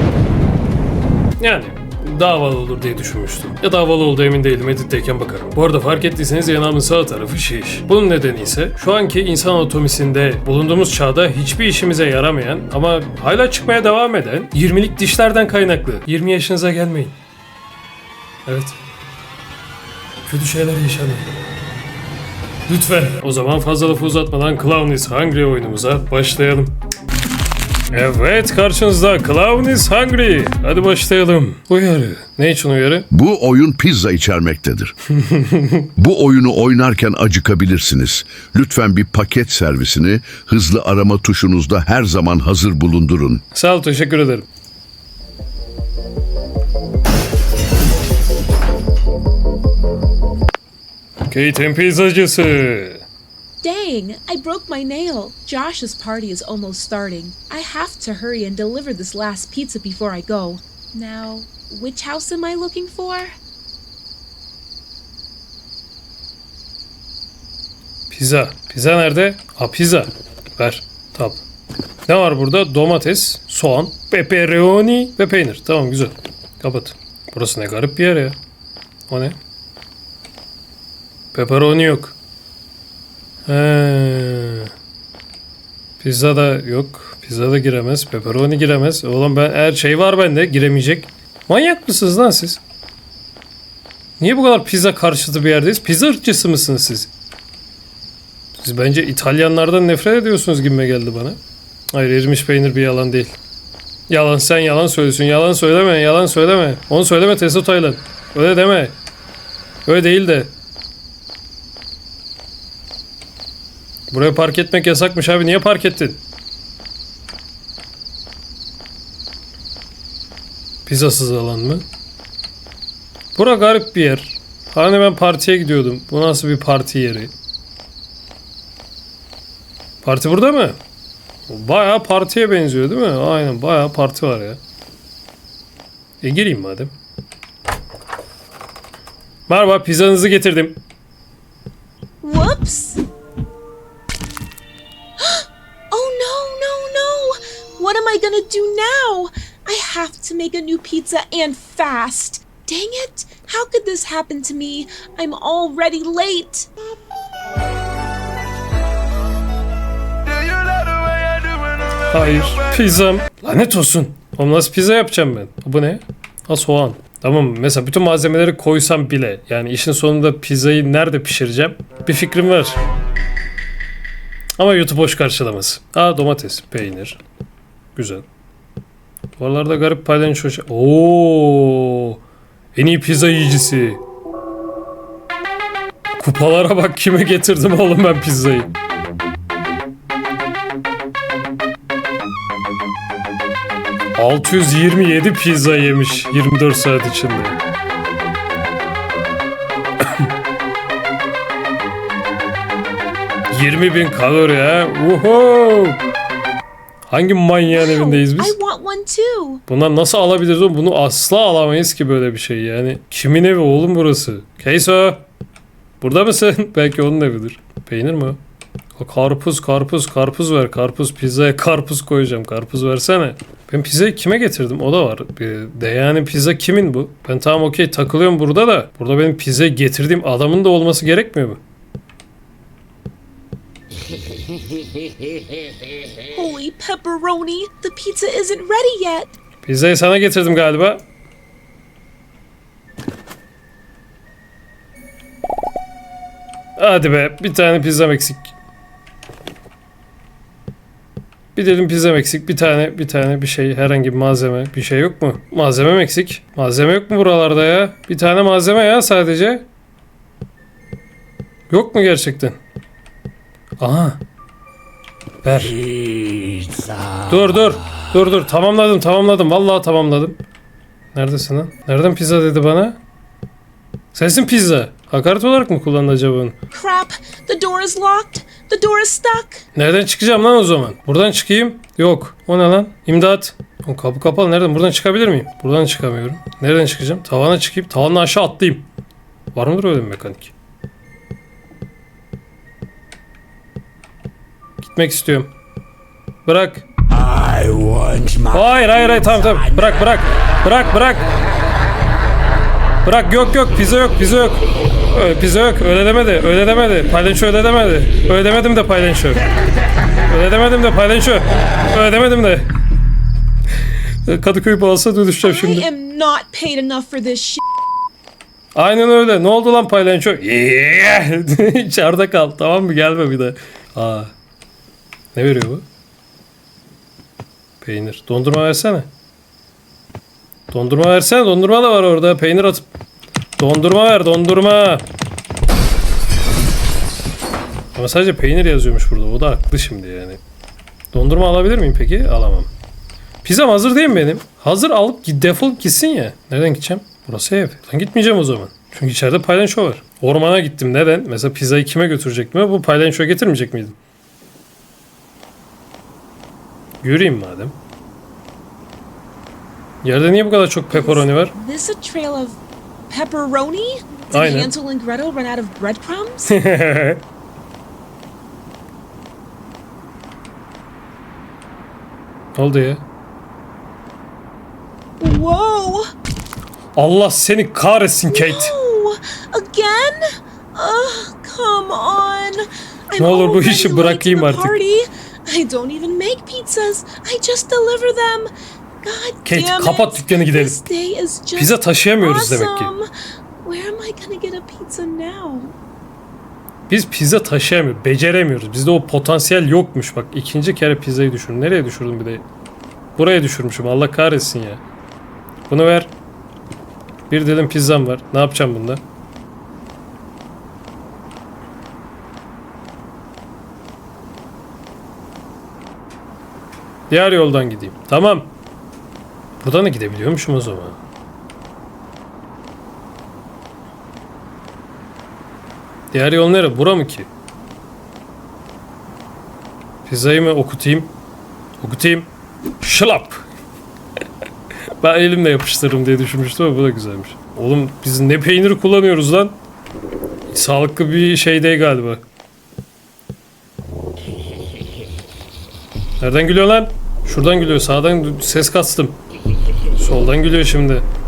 Yani daha havalı olur diye düşünmüştüm. Ya da havalı oldu emin değilim editteyken bakarım. Bu arada fark ettiyseniz yanağımın sağ tarafı şiş. Bunun nedeni ise şu anki insan anatomisinde bulunduğumuz çağda hiçbir işimize yaramayan ama hala çıkmaya devam eden 20'lik dişlerden kaynaklı. 20 yaşınıza gelmeyin. Evet. Kötü şeyler yaşanıyor. Lütfen. O zaman fazla lafı uzatmadan Clown is Hungry oyunumuza başlayalım. Evet karşınızda Clown is Hungry. Hadi başlayalım. Uyarı. Ne için uyarı? Bu oyun pizza içermektedir. Bu oyunu oynarken acıkabilirsiniz. Lütfen bir paket servisini hızlı arama tuşunuzda her zaman hazır bulundurun. Sağ ol teşekkür ederim. Kate'in pizzacısı. Dang, I broke my nail. Josh's party is almost starting. I have to hurry and deliver this last pizza before I go. Now, which house am I looking for? Pizza. Pizza nerede? Ha pizza. Ver. Tamam. Ne var burada? Domates, soğan, pepperoni ve peynir. Tamam güzel. Kapat. Burası ne garip bir yer ya. O ne? Pepperoni yok. Pizza da yok. Pizza da giremez. Pepperoni giremez. Oğlum ben her şey var bende. Giremeyecek. Manyak mısınız lan siz? Niye bu kadar pizza karşıtı bir yerdeyiz? Pizza ırkçısı mısınız siz? Siz bence İtalyanlardan nefret ediyorsunuz gibime geldi bana. Hayır erimiş peynir bir yalan değil. Yalan sen yalan söylüyorsun. Yalan söyleme yalan söyleme. Onu söyleme Testo Taylan. Öyle deme. Öyle değil de. Buraya park etmek yasakmış abi. Niye park ettin? Pizzasız alan mı? Bura garip bir yer. Hani ben partiye gidiyordum. Bu nasıl bir parti yeri? Parti burada mı? Bayağı partiye benziyor değil mi? Aynen bayağı parti var ya. E gireyim madem. Merhaba pizzanızı getirdim. Whoops! What am I gonna do now? I have to make a new pizza and fast. Dang it! How could this happen to me? I'm already late. Hayır pizzam. Lanet olsun. Oğlum nasıl pizza yapacağım ben? Bu ne? Ha soğan. Tamam mesela bütün malzemeleri koysam bile yani işin sonunda pizzayı nerede pişireceğim bir fikrim var. Ama YouTube boş karşılamaz. Aa domates, peynir. Güzel. Oralarda garip paylaşmış. hoş- Oo! En iyi pizza yiyicisi. Kupalara bak kime getirdim oğlum ben pizzayı. ...627 pizza yemiş 24 saat içinde. ...20 bin kalori ha. Uhu. Hangi manyağın evindeyiz biz? I want one too. Bundan nasıl alabiliriz oğlum? Bunu asla alamayız ki böyle bir şey yani. Kimin evi oğlum burası? Keyso. Burada mısın? Belki onun evidir. Peynir mi o? Karpuz, karpuz, karpuz ver. Karpuz, pizzaya karpuz koyacağım. Karpuz versene. Ben pizzayı kime getirdim? O da var. De yani pizza kimin bu? Ben tamam okey takılıyorum burada da. Burada benim pizzayı getirdiğim adamın da olması gerekmiyor mu? Holy pepperoni! The pizza isn't ready yet. Pizzayı sana getirdim galiba. Hadi be bir tane pizzam eksik. Bir dilim pizzam eksik. Bir tane bir tane bir şey herhangi bir malzeme bir şey yok mu? Malzemem eksik. Malzeme yok mu buralarda ya? Bir tane malzeme ya sadece. Yok mu gerçekten? Aha. Ver. Dur dur. Dur dur. Tamamladım tamamladım. Vallahi tamamladım. Neredesin lan? Nereden pizza dedi bana? Sensin pizza. Hakaret olarak mı kullandı acaba onu? Crap! The door is locked. The door is stuck. Nereden çıkacağım lan o zaman? Buradan çıkayım. Yok. O ne lan? İmdat. O kapı kapalı. Nereden? Buradan çıkabilir miyim? Buradan çıkamıyorum. Nereden çıkacağım? Tavana çıkayım. Tavanla aşağı atlayayım. Var mıdır öyle bir mekanik? Gitmek istiyorum. Bırak. I want my Hayır hayır hayır tamam tamam. Bırak bırak. Bırak bırak. Bırak yok yok pizza yok pizza yok. Öyle, pizza yok öyle demedi öyle demedi. Paylaşıyor öyle demedi. Öyle demedim de paylaşıyor. Öyle demedim de paylaşıyor. Öyle demedim de. Kadıköy Palas'a dönüşeceğim I şimdi. am not paid enough for this shit. Aynen öyle. Ne oldu lan paylaşıyor? Yeah! İçeride kal. Tamam mı? Gelme bir de. Aa. Ne veriyor bu? Peynir. Dondurma versene. Dondurma versene. Dondurma da var orada. Peynir atıp. Dondurma ver. Dondurma. Ama sadece peynir yazıyormuş burada. O da haklı şimdi yani. Dondurma alabilir miyim peki? Alamam. Pizzam hazır değil mi benim? Hazır alıp defolup gitsin ya. Nereden gideceğim? Burası ev. Ben gitmeyeceğim o zaman. Çünkü içeride paylaşo var. Ormana gittim. Neden? Mesela pizzayı kime götürecektim? Bu paylaşoya getirmeyecek miydim? Yürüyeyim madem. Yerde niye bu kadar çok pepperoni var? This a trail of pepperoni? Did Aynen. Hansel and Gretel run out of breadcrumbs? Ne oldu ya? Whoa! Allah seni kahretsin Kate. Oh, again? Ugh, come on. I'm Ne olur bu işi bırakayım artık. Party. I don't even make pizzas. I just deliver them. God Kate, damn kapat it. dükkanı gidelim. This day is just Pizza taşıyamıyoruz demek ki. awesome. Where am I gonna get a pizza now? Biz pizza taşıyamıyoruz. Beceremiyoruz. Bizde o potansiyel yokmuş. Bak ikinci kere pizzayı düşürdüm. Nereye düşürdüm bir de? Buraya düşürmüşüm. Allah kahretsin ya. Bunu ver. Bir dedim pizzam var. Ne yapacağım bunda? Diğer yoldan gideyim. Tamam. Buradan da gidebiliyormuşum o zaman. Diğer yol nere? Bura mı ki? Pizzayı mı okutayım? Okutayım. Şılap. ben elimle yapıştırırım diye düşünmüştüm ama bu da güzelmiş. Oğlum biz ne peyniri kullanıyoruz lan? Sağlıklı bir şey değil galiba. Nereden gülüyor lan? Şuradan gülüyor. Sağdan ses kastım. Soldan gülüyor şimdi.